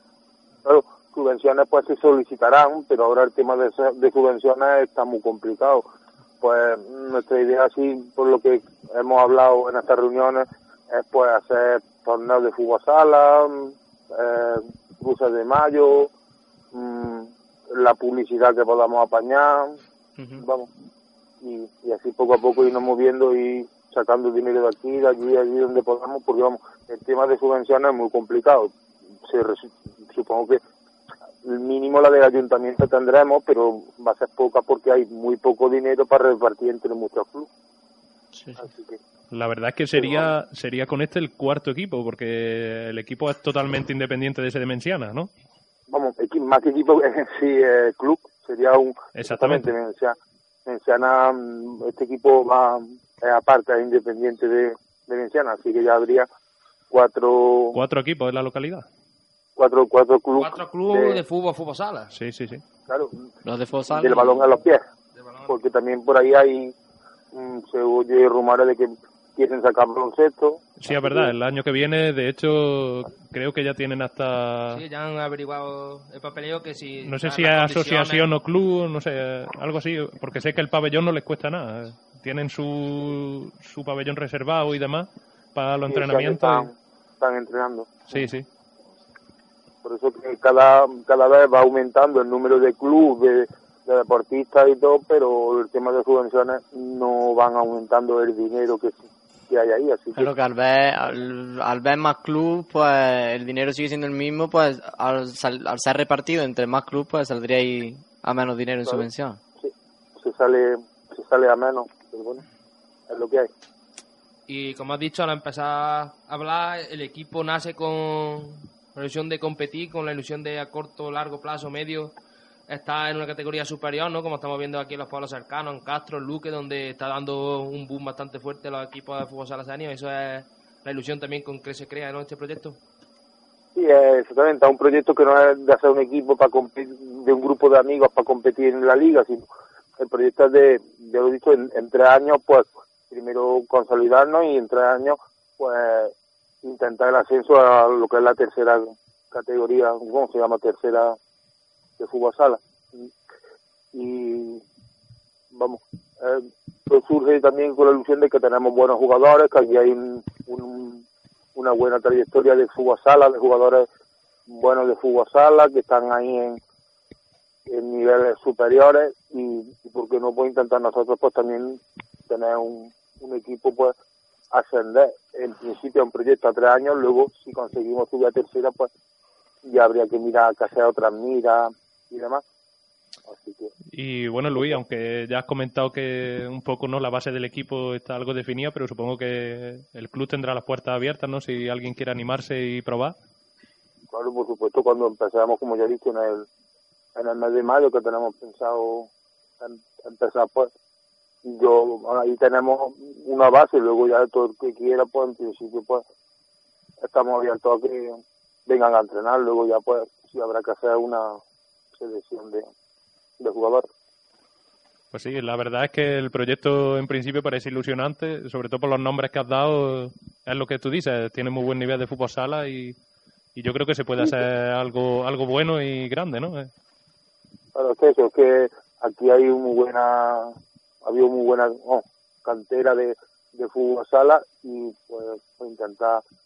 Claro, subvenciones pues se solicitarán, pero ahora el tema de, de subvenciones está muy complicado. Pues nuestra idea, sí, por lo que hemos hablado en estas reuniones, es pues hacer torneos de fútbol sala, eh, cruces de mayo, mm, la publicidad que podamos apañar, vamos, y, y así poco a poco irnos moviendo y sacando dinero de aquí, de allí, de allí donde podamos, porque vamos, el tema de subvenciones es muy complicado. Se supongo que el mínimo la del ayuntamiento tendremos, pero va a ser poca porque hay muy poco dinero para repartir entre muchos clubes. Que La verdad es que sería sería con este el cuarto equipo, porque el equipo es totalmente independiente de ese de Menciana, ¿no? vamos, más que equipo sí, eh, club, sería un... Exactamente. Menciana, Menciana, mm, este equipo va es aparte, es independiente de, de Menciana, así que ya habría cuatro Cuatro equipos en la localidad. cuatro cuatro clubes Cuatro clubes de, fútbol, fútbol sala. Sí, sí, sí. claro, Los de Fosal. del balón a los pies, porque también por ahí hay mm, se oye rumores de que quieren sacar baloncesto, Sí, es verdad, el año que viene, de hecho, creo que ya tienen hasta... Sí, ya han averiguado el papeleo que si... No sé si es asociación o club, no sé, algo así, porque sé que el pabellón no les cuesta nada. Tienen su, su pabellón reservado y demás para los año entrenamientos. están, están entrenando. Sí, sí. Por eso que cada, cada vez va aumentando el número de clubes, de, de deportistas y todo, pero el tema de subvenciones no van aumentando el dinero que, que hay ahí. Así que Claro que al ver, al, al ver más club, pues el dinero sigue siendo el mismo, pues al, sal- al ser repartido entre más clubes, pues saldría ahí a menos dinero en subvención. se sale, se sale a menos. Pero bueno, es lo que hay. Y como has dicho, al empezar a hablar, el equipo nace con la ilusión de competir, con la ilusión de a corto, largo plazo, medio, estar en una categoría superior, ¿no? Como estamos viendo aquí en los pueblos cercanos, en Castro, en Luque, donde está dando un boom bastante fuerte los equipos de fútbol sala senior. Eso es la ilusión también con que se crea, ¿no? Este proyecto. Sí, eh, exactamente, un proyecto que no es de hacer un equipo para competir, de un grupo de amigos para competir en la liga, sino el proyecto es de, ya lo he dicho, en, en tres años, pues primero consolidarnos y en tres años, pues intentar el ascenso a lo que es la tercera categoría, ¿cómo se llama? Tercera de fútbol sala. Y vamos, eh, pues surge también con la ilusión de que tenemos buenos jugadores, que aquí hay un- un- una buena trayectoria de fútbol sala, de jugadores buenos de fútbol sala, que están ahí en, en niveles superiores y, y por qué no pues intentar nosotros pues también tener un, un equipo pues ascender en principio a un proyecto a tres años luego si conseguimos subir a tercera pues ya habría que mirar que hacer otras miras y demás así que Y bueno, Luis, aunque ya has comentado que un poco no la base del equipo está algo definida, pero supongo que el club tendrá las puertas abiertas, ¿no? Si alguien quiere animarse y probar. claro por supuesto cuando empezamos como ya he dicho en el en el mes de mayo que tenemos pensado em- empezar pues yo ahí tenemos una base luego ya todo el que quiera pues en principio pues estamos abiertos a que vengan a entrenar luego ya pues si habrá que hacer una selección de, de jugadores Pues sí, la verdad es que el proyecto en principio parece ilusionante, sobre todo por los nombres que has dado, es lo que tú dices, tiene muy buen nivel de fútbol sala y, y yo creo que se puede hacer algo algo bueno y grande, ¿no? Eh, Claro, es que eso, es que aquí hay muy buena, había muy buena oh, cantera de, de fútbol sala y pues intentar